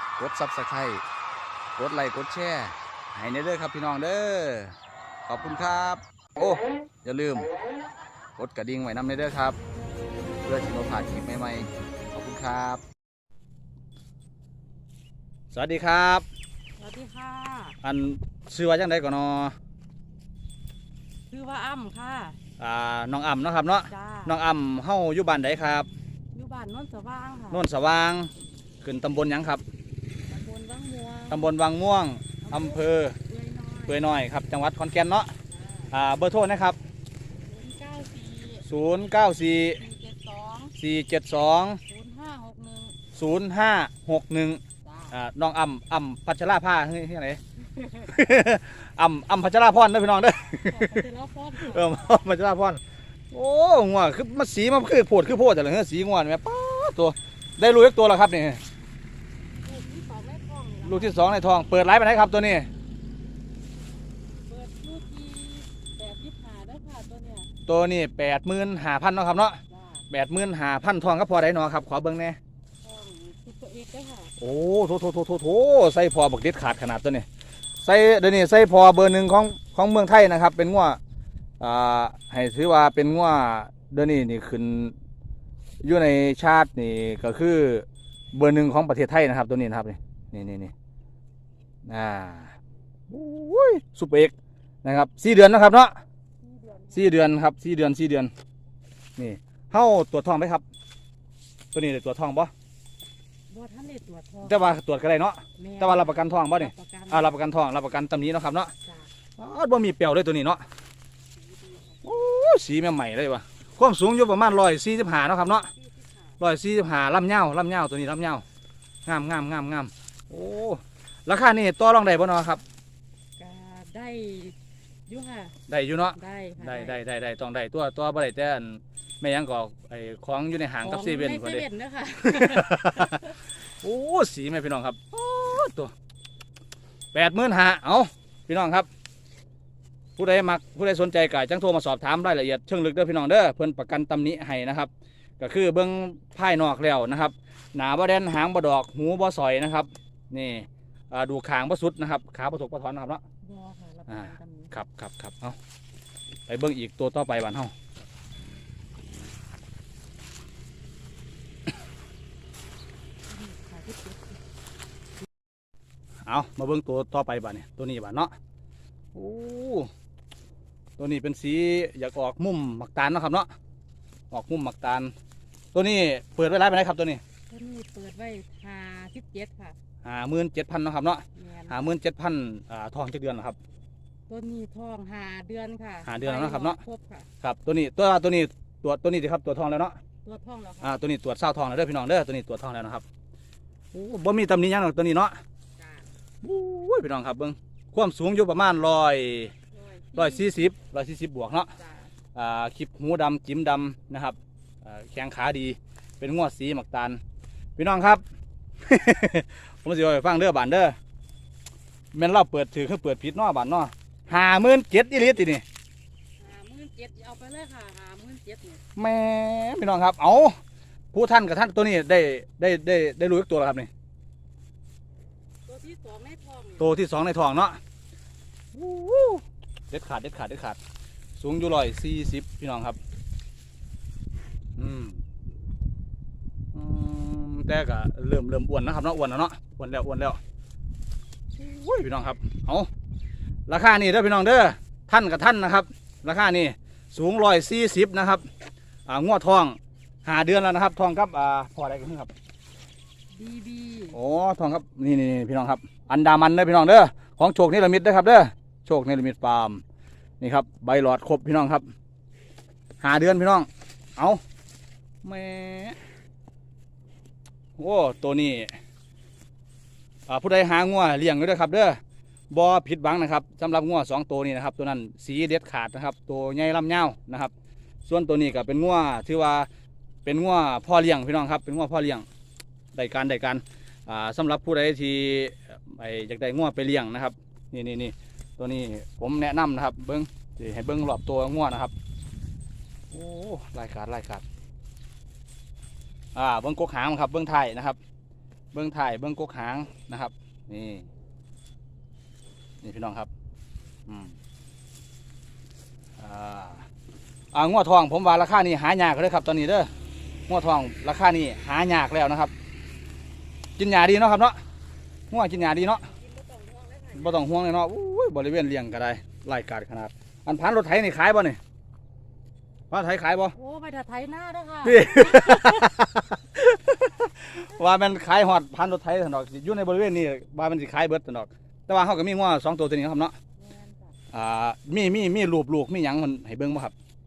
กดซับสไครต์กดไลค์กดแชร์ให้ในเด้อครับพี่น้องเด้อขอบคุณครับ โอ้อย่าลืม กดกระดิ่งไว้นำในเด้อครับ เพื่อที่เราผ่านคลิปใหม่ๆขอบคุณครับ สวัสดีครับ สวัสดีค่ะ อันชื่อว่าจังไดก่อนเนาะชื่อว่าอ้ำค่ะอ่าน้องอ่ำเนาะครับเนาะจ้าน้องอ่ำเฮาอยู่บ้านใดครับอยู่ บ้านโนนสว่างค่ะโน่นสว่าง ขึ้นตำบลหยังครับ ตำบลวังมัวตำบลวังม่วง อำเภอเปื่อยน้อยเปื่อยน้อยครับ จังหวัดขอนแก่นเนาะอ่าเบอร์โทรนะครับ ศูนย์เก้าสี่094 สี่เจ็ดสอง472 ศูนย์ห้าหกหนึ่ง0561จ้าอ่าน้องอ่ำอ่ำพัชราภาเฮ้ยที่ไหน อ่ำอ่ำพัชราพรเด้อพี่น้องเด้อ ขอบคุณแล้วพ่อเออพัชราพร โอ้งัวคือมันสีมันคือโพดคือโพดแต่ละเฮ้ยสีงัวนี่แม่ป๊าดตัวได้ลูกอีกตัวแล้วครับนี่ลูกที่สองแม่ท้องนี่ล่ะลูกที่สองในท้องเปิดไลฟ์ไปไหนครับตัวนี้เปิดลูกที่แปดที่ผ่าได้อค่ะตัวเนี้ยตัวนี้แปดหมื่นห้าพันเนาะครับเนาะจ้าแปดหมื่นห้าพันทองก็พอได้เนาะครับขอเบิ้งแหน่ท้องทุกตัวเอกได้อค่ะโอ้โถโถโถโถโถใส่พอบักเด็ดขาดขนาดตัวนี้ใส่เดี๋ยวนี้ใส่พอเบอร์หนึ่งของของเมืองไทยนะครับเป็นงัว อ่าให้ถือว่าเป็นงัวเดี๋ยวนี้นี่ขึ้นอยู่ในชาตินี่ก็คือเบอร์หนึ่งของประเทศไทยนะครับตัวนี้นะครับนี่นี่นี่นี่อ่าโอ้ยสุปเอกนะครับสี่เดือนนะครับเนาะสี่เดือนสี่เดือนครับสี่เดือนสี่เดือน นี่เฮาตรวจท้องไหมครับ ตัวนี้ได้ตรวจท้องบ่บ่ท่านได้ตรวจท้องแต่ว่าตรวจก็ได้เนาะม่แต่ว่ารับประกันท้องบ่นี่ประกันอ่ารับประกันท้องรับประกันตำหนี้เนาะครับเนาะจ้าอ๋อบ่มีเปรี้ยวเลยตัวนี้เนาะโอ้ สีแม่ใหม่เลยวะความสูงอยู่ประมาณร้อยสี่สิบห้าเนาะครับเนาะที่ที่ผ่าร้อยสี่สิบห้าลำเงาลำเงาตัวนี้ลำเงางามงามงามงามโอ้ราคานี่ต่อรองได้บ่เนาะครับก็ได้อยู่ค่ะ ได้อยู่เนาะได้ค่ะได้ได้ได้ได้ต้องได้ตัวตัวบ่ได้แต่อันไม่หยังก็ไอ้ของอยู่ในห้างกับของเซเว่นในคนเซเด้เว่นเด้อค่ะโอ้สีแม่พี่น้องครับโอ้ตัวแปดหมื่นห้าเอาพี่น้องครับ ผู้ใดมักผู้ใดสนใจก็จังโทรมาสอบถามรายละเอียดเชิงลึกเด้อพี่น้องเด้อเพิ่นประกันตำหนิให้นะครับ ก็คือเบิ้งภายนอกแล้วนะครับ หนาบ่แดนหางบ่ดอกหูบ่สอยนะครับ นี่อ่าดูขางบ่สุดนะครับ ขาบ่ถกบ่ถอนนะครับเนาะบอค่ะรับอ่าประกันตำหนิครับครับครับเอาไปเบิ้งอีกตัวต่อไปบ้านเฮาค่ะที่เจ็ดเอามาเบิ้งตัวต่อไปบ้านนี่ตัวนี้บ้านเนาะโอ้ ตัวนี้เป็นสีอยากออกมุมหมักตาลเนาะครับเนาะออกมุมหมักตาล ตัวนี้เปิดไว้ร้ายไปไหนใดครับตัวนี้ต้นนี้เปิดไว้ห้าสิบเจ็ดค่ะห้าหมื่นเจ็ดพันเนาะครับเนาะแม่นห้าหมื่นเจ็ดพันอ่าทองเจ็ดเดือนเหรอครับต้นนี้ทองห้าเดือนค่ะห้าเดือนแล้วนะครับเนาะ ครบค่ะ ครับตัวนี้ตัวตัวนี้ตัวตัวนี้สิครับตัวทองแล้วเนาะตัวทองแล้วอ่าค่ะตัวนี้ตรวจเศร้าทองแล้วเด้อพี่น้องเด้อตัวนี้ตรวจทองแล้วนะครับโอ้บ่มีตำหนิหยังหรอกตัวนี้เนาะจ้า โอ้ยพี่น้องครับเบิ่งความสูงอยู่ประมาณร้อย ร้อยสี่สิบร้อยสี่สิบบวกเนาะจ้าอ่าคลิปหูดำจิ้มดำนะครับอ่าแข้งขาดี เป็นงวดสีหมักตาลพี่น้องครับ ผมสิเอาไปฟังเด้อบานเด้อแม่นเราเปิดถือคือเปิดผิดเนาะบานเนาะห้าหมื่นเจ็ดอีหลีตินี่ห้าหมื่นเจ็ดเอาไปเลยค่ะห้าหมื่นเจ็ดเนี่ยแม่พี่น้องครับ เอาผู้ท่านกับท่านตัวนี้ได้ได้ได้ได้รู้อีกตัวแล้วครับนี่ ตัวที่สองในทองเนี่ยตัวที่สองในท้องเนาะวู้วู้ เด็ดขาดเด็ดขาดเด็ดขาด สูงอยู่ร้อยสี่สิบพี่น้องครับอืมอืมแต่ก็เริ่มเริ่มอ้วนนะครับเนาะอ้วนแล้วเนาะอ้วนแล้วอ้วนแล้วโอ้ยพี่น้องครับเอาราคานี่เด้อพี่น้องเด้อท่านกับท่านนะครับ ราคานี่สูงร้อยสี่สิบนะครับ อ่างวดทองหาเดือนแล้วนะครับ ทองครับอ่าพออะไรกันครับบีบีโอ้ทองครับนี่นี่นี่พี่น้องครับ อันดามันเด้อพี่น้องเด้อของโชคนิรมิตเด้อครับเด้อ โชคนิมิตฟาร์มนี่ครับใบหลอดครบพี่น้องครับ หาเดือนพี่น้อง เอาแม่โอ้ตัวนี้ผู้ใดหางัวเลี้ยงด้วยครับ เด้อบอผิดหวังนะครับสำหรับงัวสองตัวนี้นะครับ ตัวนั้นสีเด็ดขาดนะครับ ตัวใหญ่ลำยานะครับ ส่วนตัวนี้ก็เป็นงัวที่ว่าเป็นงัวพ่อเลี้ยงพี่น้องครับเป็นงัวพ่อเลี้ยงได้การได้การอ่าสำหรับผู้ใดที่ไออยากได้งัวไปเลี้ยงนะครับ นี่นี่นี่ ตัวนี้ผมแนะนำนะครับ เบิ้งสิให้เบิ้งรอบตัวงัวนะครับ โอ้ลายขาดลายขาดอ่าเบิ้งกกหางครับ เบิ้งไทยนะครับ เบิ้งถ่ายเบิ้งกกหางนะครับ นี่นี่พี่น้องครับ อืมอ่าอ่างวทอง ผมว่าราคานี่หายากเลยครับ ตอนนี้เด้องวทองราคานี่หายากแล้วนะครับ กินยาดีเนาะครับเนาะงัวกินยาดีเนาะ บ่ต้องห่วงเลยค่ะบ่ต้องห่วงเลยเนาะอุ้ยบริเวณเลี้ยงก็ได้รายการขนาด อันพันรถไถนี่ขายบ่นี่พันรถไถขายบ่โอ้ไปถ้าไถหน้าเด้อค่ะพี่ ว่ามันขายฮอดพันรถไถซั่นดอกอยู่ในบริเวณนี้ว่ามันสิขายเบิดซั่นดอก แต่ว่าเฮาก็มีงัวสองตัวตัวนี้ครับเนาะแม่นจ้ะอ่ามีมีมีรูปลูกมีหยังมันให้เบิ่งบ่ครับ